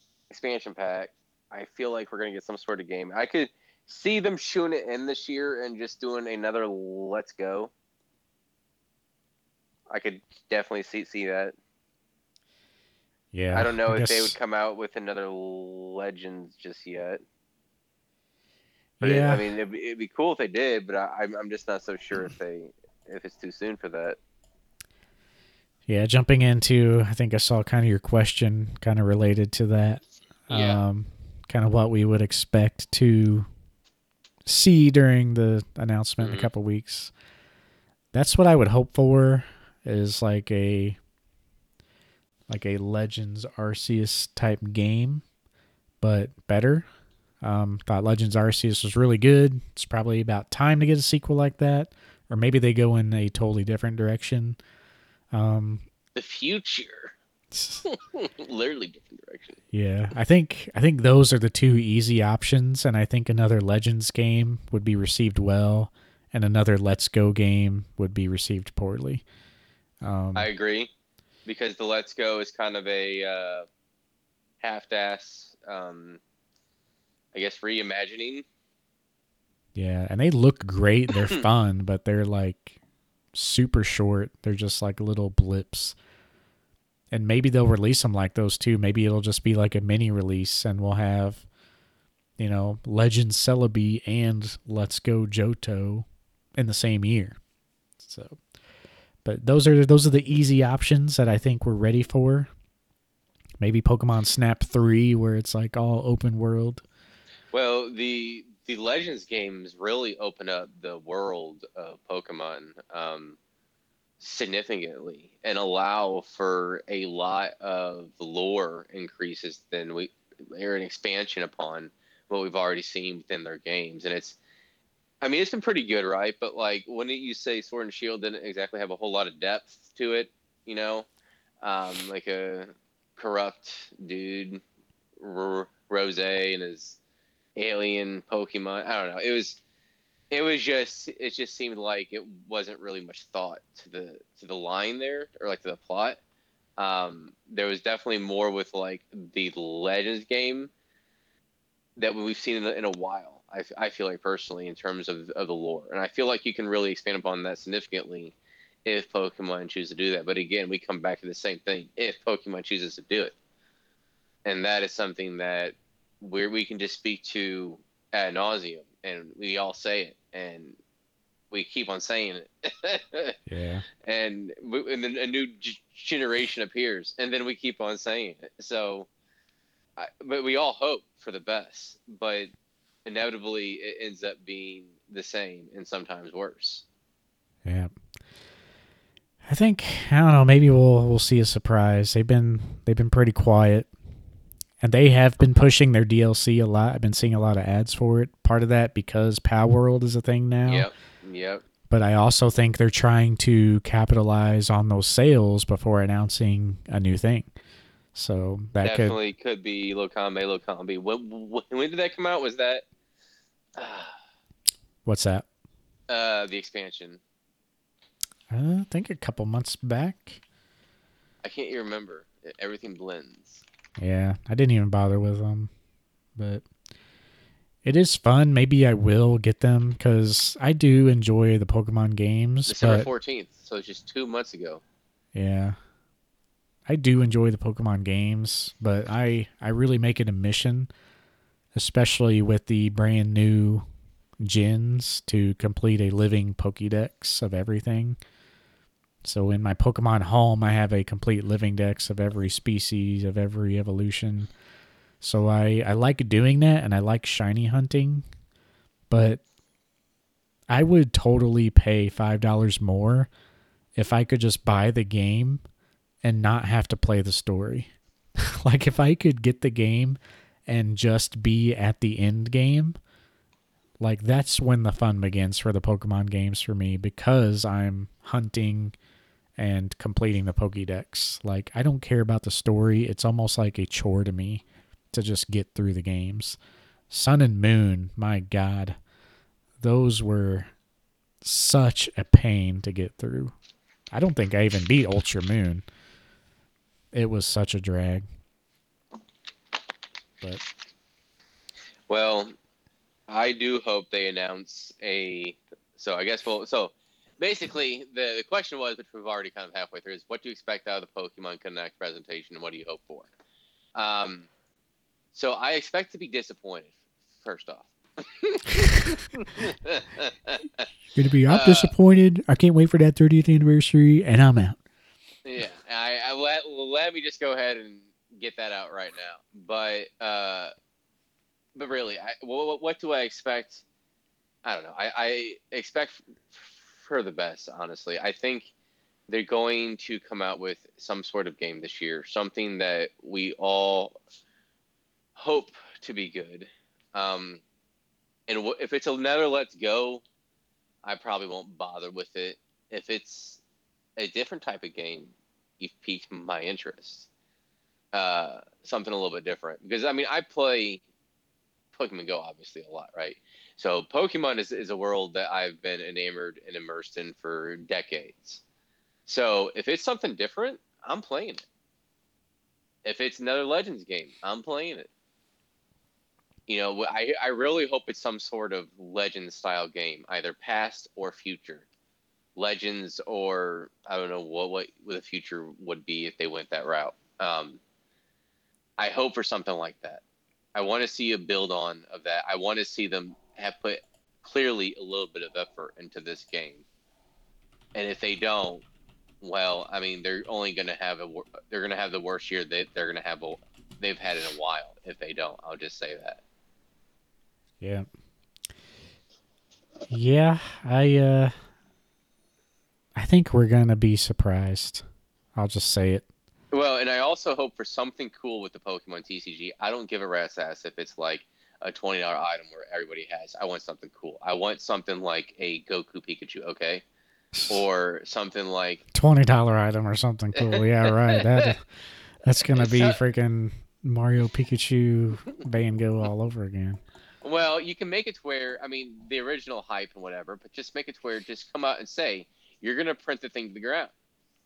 expansion pack. I feel like we're going to get some sort of game. I could see them shooting it in this year and just doing another Let's Go. I could definitely see see that. Yeah. I don't know I if guess... they would come out with another Legends just yet. But yeah. It, I mean, it'd, it'd, be cool if they did, but I, I'm I'm just not so sure if they if it's too soon for that. Yeah, jumping into, I think I saw kind of your question, kind of related to that. Yeah. Um, kind of what we would expect to see during the announcement mm-hmm. in a mm-hmm. couple weeks. That's what I would hope for is like a like a Legends Arceus type game, but better. Um, thought Legends Arceus was really good. It's probably about time to get a sequel like that, or maybe they go in a totally different direction. Um, the future, literally different direction. Yeah, I think I think those are the two easy options, and I think another Legends game would be received well, and another Let's Go game would be received poorly. Um, I agree, because the Let's Go is kind of a uh, half-ass, um, I guess, reimagining. Yeah, and they look great. They're fun, but they're like super short. They're just like little blips. And maybe they'll release them like those too. Maybe it'll just be like a mini release, and we'll have, you know, Legend Celebi and Let's Go Johto in the same year. So But those are those are the easy options that I think we're ready for. Maybe Pokemon Snap 3 where it's like all open world. Well, the the Legends games really open up the world of Pokemon um, significantly and allow for a lot of lore increases than we or an expansion upon what we've already seen within their games. And it's I mean, it's been pretty good, right? But like, wouldn't you say Sword and Shield didn't exactly have a whole lot of depth to it? You know, um, like a corrupt dude, R- Rose, and his alien Pokemon. I don't know. It was, it was just, it just seemed like it wasn't really much thought to the to the line there or like to the plot. Um, there was definitely more with like the Legends game that we've seen in in a while I, I feel like personally in terms of, of the lore. And I feel like you can really expand upon that significantly if Pokemon choose to do that. But again, we come back to the same thing if Pokemon chooses to do it. And that is something that we we can just speak to ad nauseum and we all say it and we keep on saying it. yeah. And, and then a new g- generation appears and then we keep on saying it. So, I, but we all hope for the best. But inevitably it ends up being the same and sometimes worse. Yeah. I think I don't know, maybe we'll we'll see a surprise. They've been they've been pretty quiet. And they have been pushing their DLC a lot. I've been seeing a lot of ads for it. Part of that because Palworld is a thing now. Yep. Yep. But I also think they're trying to capitalize on those sales before announcing a new thing. So that definitely could, could be Lokame Lokame. When, when did that come out? Was that What's that? Uh, the expansion. Uh, I think a couple months back. I can't even remember. Everything blends. Yeah, I didn't even bother with them, but it is fun. Maybe I will get them because I do enjoy the Pokemon games. December fourteenth, so it's just two months ago. Yeah, I do enjoy the Pokemon games, but I I really make it a mission especially with the brand new gens to complete a living Pokédex of everything. So in my Pokemon home, I have a complete living dex of every species, of every evolution. So I, I like doing that and I like shiny hunting, but I would totally pay $5 more if I could just buy the game and not have to play the story. like if I could get the game and just be at the end game, like that's when the fun begins for the Pokemon games for me because I'm hunting and completing the Pokédex. Like I don't care about the story. It's almost like a chore to me to just get through the games. Sun and Moon, my god. Those were such a pain to get through. I don't think I even beat Ultra Moon. It was such a drag. But well, I do hope they announce a. So I guess well, so basically the, the question was, which we've already kind of halfway through, is what do you expect out of the Pokemon Connect presentation, and what do you hope for? Um, so I expect to be disappointed. First off. Gonna be. I'm uh, disappointed. I can't wait for that 30th anniversary, and I'm out. Yeah, I, I let let me just go ahead and get that out right now. But uh, but really, I, what, what do I expect? I don't know. I, I expect for the best, honestly. I think they're going to come out with some sort of game this year, something that we all hope to be good. Um, and w- if it's another Let's Go, I probably won't bother with it. If it's a different type of game, you've piqued my interest uh, something a little bit different. Because I mean, I play Pokemon Go obviously a lot, right? So Pokemon is, is a world that I've been enamored and immersed in for decades. So if it's something different, I'm playing it. If it's another Legends game, I'm playing it. You know, I, I really hope it's some sort of Legends style game, either past or future. Legends or I don't know what what the future would be if they went that route. Um, I hope for something like that. I want to see a build on of that. I want to see them have put clearly a little bit of effort into this game. And if they don't, well, I mean, they're only going to have a they're going to have the worst year that they're going to have a, they've had in a while. If they don't, I'll just say that. Yeah. Yeah, I uh I think we're going to be surprised. I'll just say it. Well, and I also hope for something cool with the Pokemon TCG. I don't give a rat's ass if it's like a twenty dollar item where everybody has. I want something cool. I want something like a Goku Pikachu, okay, or something like twenty dollar item or something cool. Yeah, right. That that's gonna be freaking Mario Pikachu Van Gogh all over again. Well, you can make it to where I mean the original hype and whatever, but just make it to where just come out and say you're gonna print the thing to the ground.